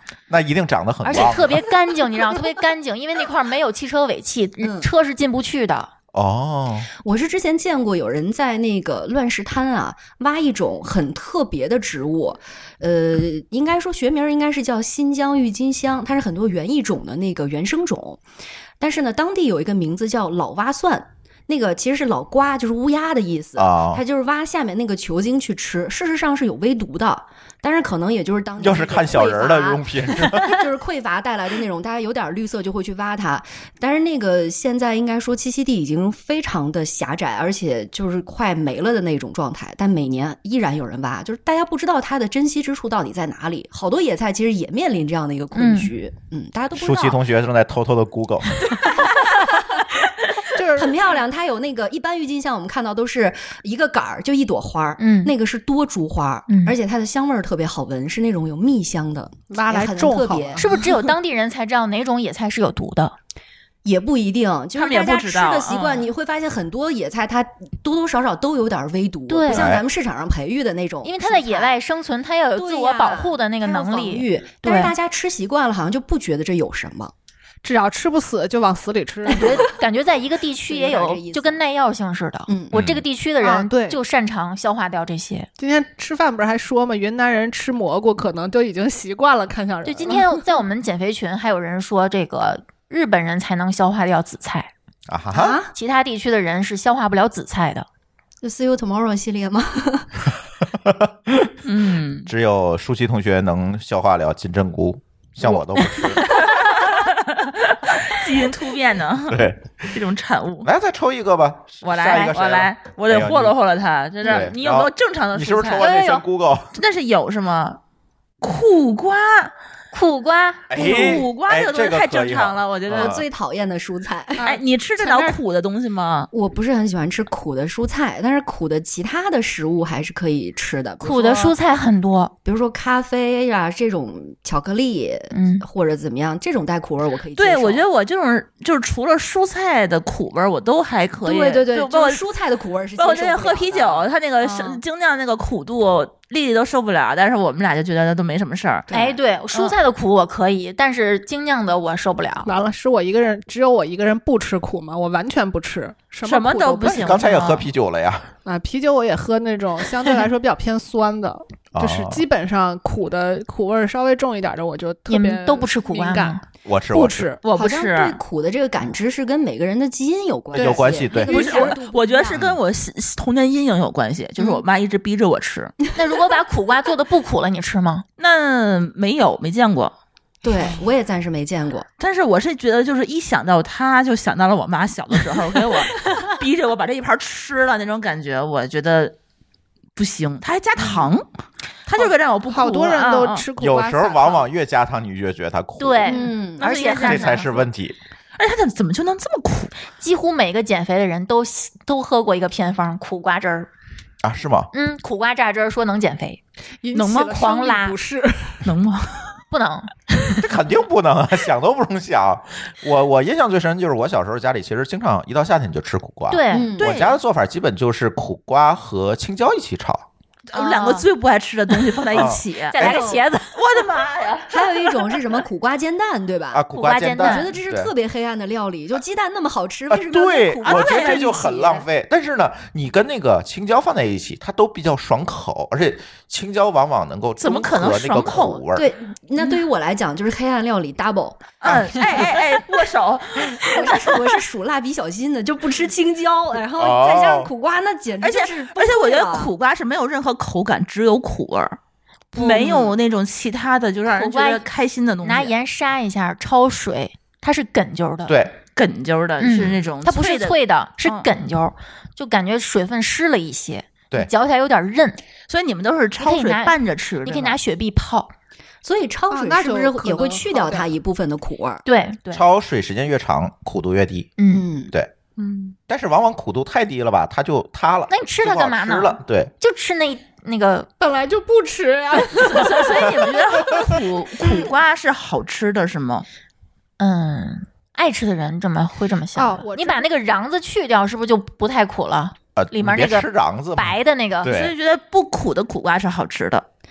那一定长得很而旺且特别干净，你知道，特别干净，因为那块儿没有汽车尾气，嗯车是进不去的。哦，我是之前见过有人在那个乱石滩啊挖一种很特别的植物，呃，应该说学名应该是叫新疆郁金香，它是很多园艺种的那个原生种，但是呢，当地有一个名字叫老蛙蒜，那个其实是老瓜，就是乌鸦的意思。啊它，就是挖下面那个球茎去吃，事实上是有微毒的，但是可能也就是当年 要是那个看小人儿的匮乏 用品，是吧 就是匮乏带来的那种，大家有点绿色就会去挖它。但是那个现在应该说栖息地已经非常的狭窄，而且就是快没了的那种状态。但每年依然有人挖，就是大家不知道它的珍惜之处到底在哪里。好多野菜其实也面临这样的一个困局，嗯大家都不舒知淇道。同学正在偷偷的 Google，就是很漂亮，它有那个一般郁金香，我们看到都是一个杆儿就一朵花儿，嗯那个是多株花儿，嗯而且它的香味儿特别好闻，是那种有蜜香的，挖来也很种特好别啊了，是不是只有当地人才知道哪种野菜是有毒的？也不一定，就是他们也大家不知吃道的习惯，嗯你会发现很多野菜它多多少少都有点微毒，对不像哎咱们市场上培育的那种蔬菜，因为它在野外生存，它要有自我保护的那个能它有防力。御，但是对大家吃习惯了，好像就不觉得这有什么。只要吃不死就往死里吃。感觉感觉在一个地区也有点有这意，思就跟耐药性似的。嗯我这个地区的啊人对就擅长消化掉这些。今天吃饭不是还说嘛，云南人吃蘑菇可能都已经习惯了看相人。就嗯今，天在我们减肥群，还有人说这个日本人才能消化掉紫菜，啊哈哈，其他地区的人是消化不了紫菜的。就 See You Tomorrow 系列吗？ 嗯，只有舒淇同学能消化了金针菇，像我都不吃。基因突变的对，这种产物。来再抽一个吧，我下一来个，谁我来，我哎得呀霍你罗霍罗他，真的对，你有然没后有正常的蔬你菜？是不是抽完那有有身有 Google？那是有是吗？苦瓜，苦瓜，哎，苦瓜哎这这个东西太正常了。了，我觉啊我得。最讨厌的蔬菜。 哎，你吃得了苦的东西吗？我不是很喜欢吃苦的蔬菜，但是苦的其他的食物还是可以吃的，比如苦的说蔬菜很多，比如说咖啡呀、这种巧克力，嗯，或者怎么样，这种带苦味儿我可以接对，受我觉得我这种就是除了蔬菜的苦味儿，我都还可以。对对对，就就包括是蔬菜的苦味儿是包括接受之前不喝了啤的酒，它那个是嗯精酿那个苦度，丽丽都受不了，但是我们俩就觉得都没什么事儿。哎，对，蔬菜的苦我可以，但是精酿的我受不了。完了，是我一个人，只有我一个人不吃苦吗？我完全不吃，什什么苦都都不不行刚才也喝啤酒了呀，啊！啤酒我也喝那种相对来说比较偏酸的，就是啊基本上苦的苦味儿稍微重一点的，我就特你别们都不吃苦瓜敏感吗？我吃不我吃，吃。我好不像吃，对苦的这个感知是跟每个人的基因有关对系，有关系对每个不人是接受我度，不我一觉得是样跟我西童年阴影有关系，嗯就是我妈一直逼着我吃， 那如果把苦瓜做的不苦了，你吃吗？那没有没见过。对我也暂时没见过。但是我是觉得，就是一想到她，就想到了我妈小的时候给 我逼着我把这一盘吃了那种感觉，我觉得不行。她还嗯加糖，她就让我不好多苦人啊都啊吃苦瓜，有时候往往越加糖你越觉得它苦，对嗯，哎那而是且一家很这才人是问题。而且她怎么怎么就能这么苦？几乎每个减肥的人都吸都喝过一个偏方，苦瓜汁儿。啊，是吗？ 嗯，苦瓜榨汁儿说能减肥，引能起吗了狂生理拉不适。能吗？不能。这肯定不能啊，想都不用想。我我印象最深就是我小时候家里其实经常一到夏天你就吃苦瓜。，对，嗯，哎对我家的做法基本就是苦瓜和青椒一起炒。我们两个啊最不爱吃的东西放在一起，再来个茄子，我的妈 呀！还有一种是什么苦瓜煎蛋，对吧？啊，苦瓜瓜煎煎蛋，我觉得这是对特别黑暗的料理，就鸡蛋那么好吃，啊为什，么要跟对，苦瓜我觉放得在这一就很起浪。费。但是呢，你跟那个青椒放在一起，它都比较爽口，而且青椒往往能够怎么可能中和那个爽口苦味儿？对，那对于我来讲就是黑暗料理 double。啊嗯，哎哎哎，握手， 我是我是属蜡笔小新的，就不吃青椒，然哦后再加上苦瓜，那简直而且就是而且我觉崩溃啊得了苦瓜是没有任何口感，只有苦味儿，没有那种其他的就让人嗯苦觉瓜得开心的东西。拿盐杀一下，焯水，它是梗啾的。，对，梗啾的，嗯是那种它不是的。脆的，是嗯梗啾，就感觉水分湿了一些，对你嚼起来有点韧。所以你们都是焯你可以水拿拌着吃的吗，你可以拿雪碧泡。所以啊焯水那是不就是可也会能去好掉点它一部分的苦味儿？对对，焯水时间越长，苦度越低。嗯，嗯，嗯，但是往往苦度太低了吧，它就塌了。那你吃就它不好干嘛呢吃了，对，就吃那那个本来就不吃 呀、所以所以你们觉得苦苦瓜是好吃的是吗？嗯，爱吃的人怎么会这么想哦我你知把那个瓤子去掉，是不是就不太苦了？呃，里面你别那个吃瓤嗯子嘛，白的那个，对 所以觉得不苦的苦瓜是好吃的，